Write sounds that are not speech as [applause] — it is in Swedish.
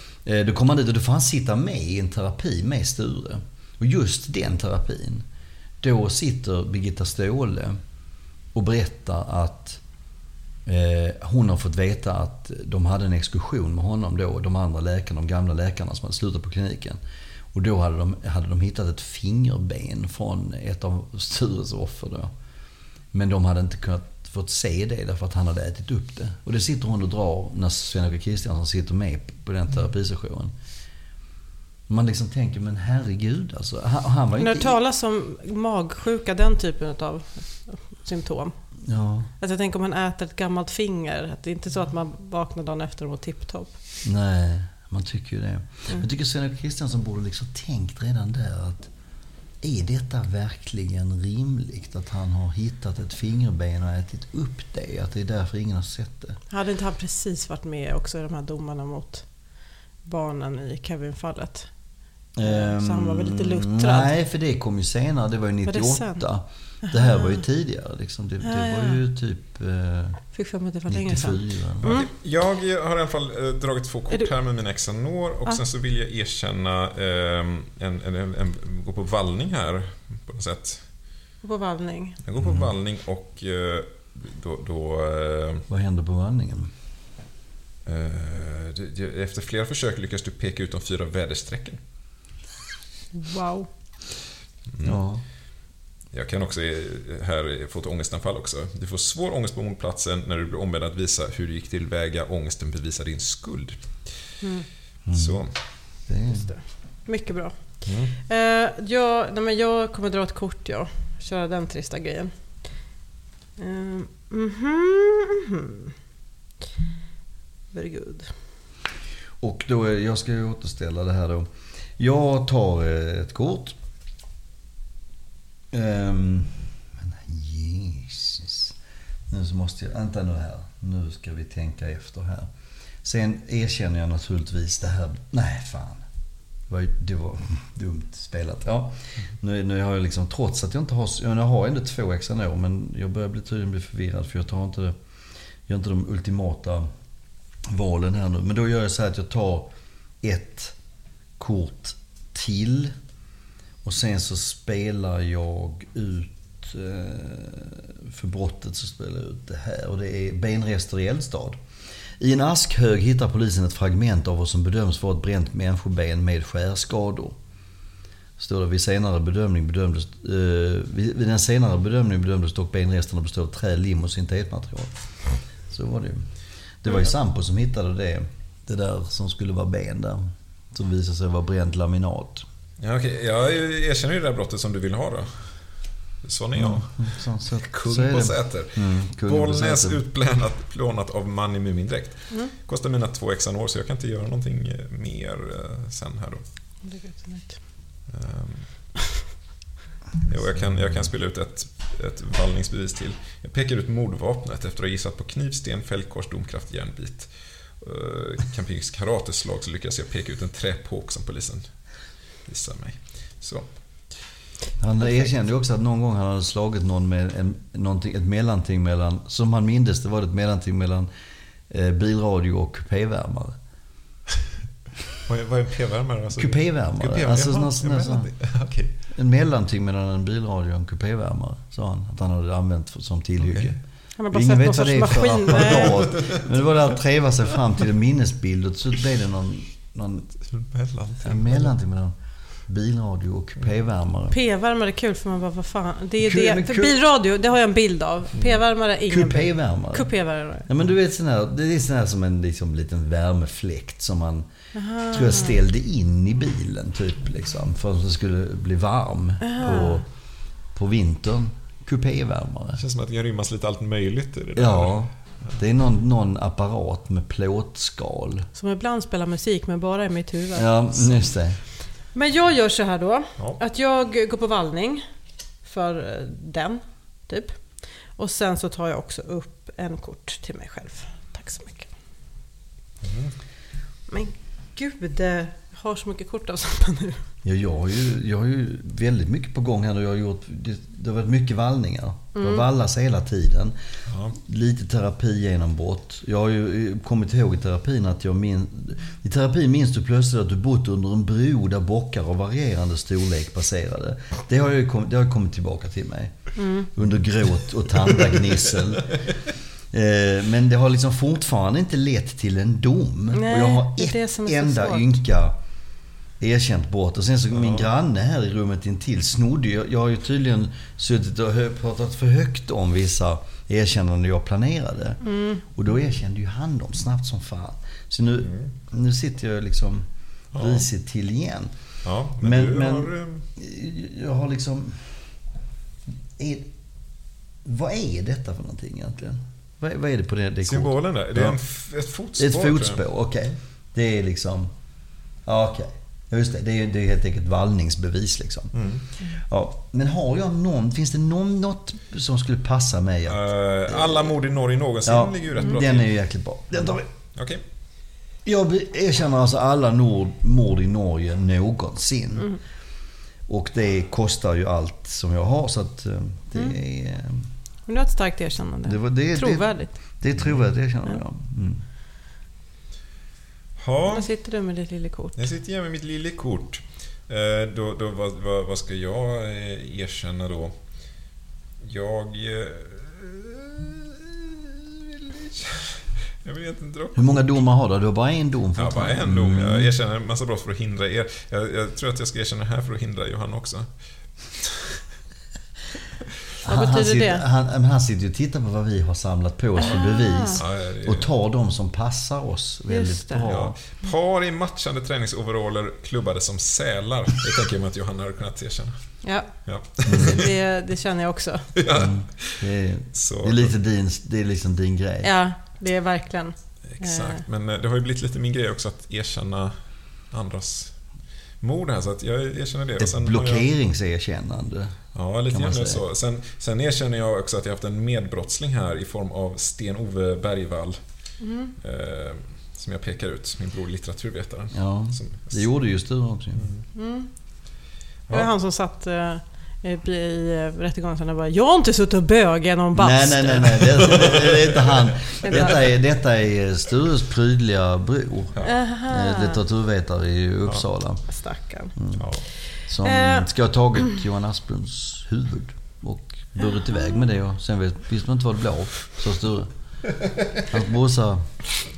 Eh, Då kommer han dit och då får han sitta med i en terapi med Sture. Och just den terapin, då sitter Birgitta Ståhle och berättar att eh, hon har fått veta att de hade en exkursion med honom då, de andra läkarna, de gamla läkarna som hade slutat på kliniken. Och då hade de, hade de hittat ett fingerben från ett av Stures offer då. Men de hade inte kunnat fått se det därför att han hade ätit upp det. Och det sitter hon och drar när Sven-Åke Kristiansson sitter med på den terapisessionen. Man liksom tänker, men herregud alltså. Han, han var När inte... det talas om magsjuka, den typen av symptom. Ja, Alltså jag tänker om man äter ett gammalt finger. Att det är inte så att man vaknar dagen efter och mår tipptopp. nej, man tycker ju det. Mm. Jag tycker Sven-Åke Kristiansson borde liksom tänkt redan där att är detta verkligen rimligt? Att han har hittat ett fingerben och ätit upp det? Att det är därför ingen har sett det? Hade inte han precis varit med också i de här domarna mot barnen i Kevin-fallet? Så han var väl lite luttrad? Ehm, Nej, för det kom ju senare. Det var ju Var det 98. sen? Det, här var ju tidigare. Liksom. Det, Ja, det var ja. ju typ eh, Fick för mig det var länge sedan. 94. Mm. Okej, Jag har i alla fall eh, dragit två kort här med mina Exanor och Ja. sen så vill jag erkänna eh, en, en, en, en, gå på vallning här på något sätt. På vallning. Jag går på vallning och eh, då... då eh, Vad hände på vandringen? eh, det- det- efter flera försök lyckas du peka ut de fyra väderstrecken. Wow. Mm. Ja. Jag kan också här få ett ångestanfall också. Du får svår ångest på mordplatsen när du blir ombedd att visa hur du gick tillväga. Ångesten bevisar din skuld. Mm. Så. Det är, Just det. Mycket bra. Mm. Eh, jag, nej men jag kommer dra ett kort, ja. Köra den trista grejen. Eh, mhm, mhm. Very good. och då, jag ska ju återställa det här då. Jag tar eh, ett kort. Ehm, men Jesus. Nu så måste jag... Vänta nu här. Nu ska vi tänka efter här. Sen erkänner jag naturligtvis det här. Nej, fan. Det var, ju- det var [laughs] dumt spelat. Ja, nu, nu har jag liksom, trots att jag inte har... Jag har ändå två Xanor, men jag börjar bli, tydligen bli förvirrad för jag tar inte det... Jag gör inte de ultimata valen här nu. Men då gör jag så här att jag tar ett kort till. Och sen så spelar jag ut, eh, för brottet så spelar jag ut det här. Och det är benrester i Eldstad. I en askhög hittar polisen ett fragment av vad som bedöms vara ett bränt människoben med skärskador. Står det, vid, senare bedömning bedömdes, eh, vid, vid den senare bedömningen bedömdes dock benresterna bestå av trä, lim och syntetmaterial. Så var det ju. Det var ju Sampo som hittade det. Det där som skulle vara ben där. Som visade sig vara bränt laminat. Ja, okej. Jag erkänner ju det där brottet som du vill ha då. Sån är jag. Mm, så, så, Kung så är på det. Säter. Mm, kung på Bollnäs utplånat plånat av man i Mumindräkt. Mm. Kostar mina två exanor så jag kan inte göra någonting eh, mer eh, sen här då. Ehm, Jo, jag kan, jag kan spela ut ett, ett vallningsbevis till. Jag pekar ut mordvapnet efter att ha gissat på knivsten, fällkors, domkraft, järnbit. Uh, Campings karateslag så lyckas jag peka ut en träpåk som polisen visar mig. Så. Han erkände ju också att någon gång han hade slagit någon med en, någonting, ett mellanting mellan, som han mindes det var det ett mellanting mellan eh, bilradio och kupévärmare. [laughs] Vad är, vad är en p-värmare? Alltså, Kupévärmare. Kupé- Alltså, jaha, sån- menar [laughs] det. Okej. En mellanting mellan en bilradio och en kupévärmare, sa han. Att han hade använt för, som tillhygge. Okej. Han har bara Ingen vet vad det är för apparat. Men det var där att treva sig fram till en minnesbild och så blev det någon, någon Mellanting. en mellanting mellan bilradio och kupévärmare. P-värmare är kul för man bara, vad fan. Det är Kul, det. För kul. bilradio, det har jag en bild av. P-värmare är ingen. Kupévärmare. Kupévärmare. Ja men du vet sån här, det är sån här som en liksom, liten värmefläkt som man tror jag ställde in i bilen typ liksom. För att det skulle bli varm på, på vintern. Kupévärmare. Det känns som att det kan rymmas lite allt möjligt i det där. Ja. Det är någon, någon apparat med plåtskal. Som ibland spelar musik men bara i mitt huvud. Ja, just det. Men jag gör så här då. Ja. Att jag går på vallning för eh, den, typ. Och sen så tar jag också upp en kort till mig själv. Tack så mycket. Mm. Men gud, jag har så mycket kort av samma nu. Ja, jag, har ju, jag har ju väldigt mycket på gång här. och Jag har gjort, det, det har varit mycket vallningar. Det har vallats hela tiden. Ja. Lite terapi genombrott. Jag har ju eh, kommit ihåg i terapin att jag min, I terapin minns du plötsligt att du bott under en bro där bockar av varierande storlek passerade. Det har, ju kom, det har kommit tillbaka till mig. Under gråt och tandagnissel. [laughs] Eh, Men det har liksom fortfarande inte lett till en dom. Nej, och jag har det är ett det som är så enda ynka erkänt brott. Och sen så min granne här i rummet intill snodde ju. Jag har ju tydligen suttit och pratat för högt om vissa erkännanden jag planerade. Mm. Och då erkände ju han dem snabbt som fan. Så nu, nu sitter jag liksom Ja. risigt till igen. Ja, men, Men- du men- har... eh, Jag har liksom... Är, vad är detta för någonting egentligen? Vad, är- vad är det på det, det? Symbolen där. Det är Ja. en, ett fotspår. Ett fotspår, okej. Det är liksom... Ja, okej. Ja, just det. Det är, det är helt enkelt vallningsbevis liksom. Mm. Ja, men har jag någon... Finns det någon, något som skulle passa mig? att- Eh, alla mord i Norge någonsin ja, ligger ju rätt bra den är ju jäkligt bra. Den tar vi. Okej. Jag erkänner alltså alla nord, mord i Norge någonsin. Mm. Och det kostar ju allt som jag har så att eh, det Mm. är... Men du har ett starkt erkännande. Det, var, det, det, Trovärdigt. det är trovärdigt erkännande, ja. Mm. Ja, Där sitter du med ditt lilla kort. jag sitter här med mitt lilla kort. Eh, då, då, vad, vad, vad ska jag eh, erkänna då? Jag... Eh, jag vill inte dra Hur många domar har du? Du har bara en dom Ja, bara en dom. Jag Mm. erkänner en massa brott för att hindra er. Jag, jag tror att jag ska erkänna det här för att hindra Johanna också. Vad Han- han betyder sitter, det? Han, men han sitter ju och tittar på vad vi har samlat på oss för Ah. bevis. Ja, det är- Och tar de som passar oss väldigt bra. Ja. Par i matchande träningsoveraller klubbade som sälar. Det tänker jag mig att Johanna hade kunnat erkänna. Ja, Ja. det, det känner jag också. ja. Det, är, det är lite din, det är liksom din grej. Ja, det är verkligen. Exakt. Men eh, det har ju blivit lite min grej också att erkänna andras mord här. Så att jag erkänner det. Ett blockeringserkännande. Ja, lite grann så. Sen, sen erkänner jag också att jag haft en medbrottsling här i form av Sten-Ove Bergvall. Mm. Eh, som jag pekar ut, min bror litteraturvetaren. Ja, Som, det gjorde ju Sture också. Mm. Det var Ja. han som satt eh, i, i eh, rättegången och bara “Jag har inte suttit och bögat någon bastu”. Nej, nej, nej, nej. Det, det, det är inte han. [laughs] Det är Detta är, detta är Stures prydliga bror. Aha. Eh, Litteraturvetare i Uppsala. Stackarn. Ja. Som Eh. ska ha tagit Johan Asplunds huvud och burit iväg med det och sen vet, visste man inte vad det blev av, sa Sture. Hans brorsa,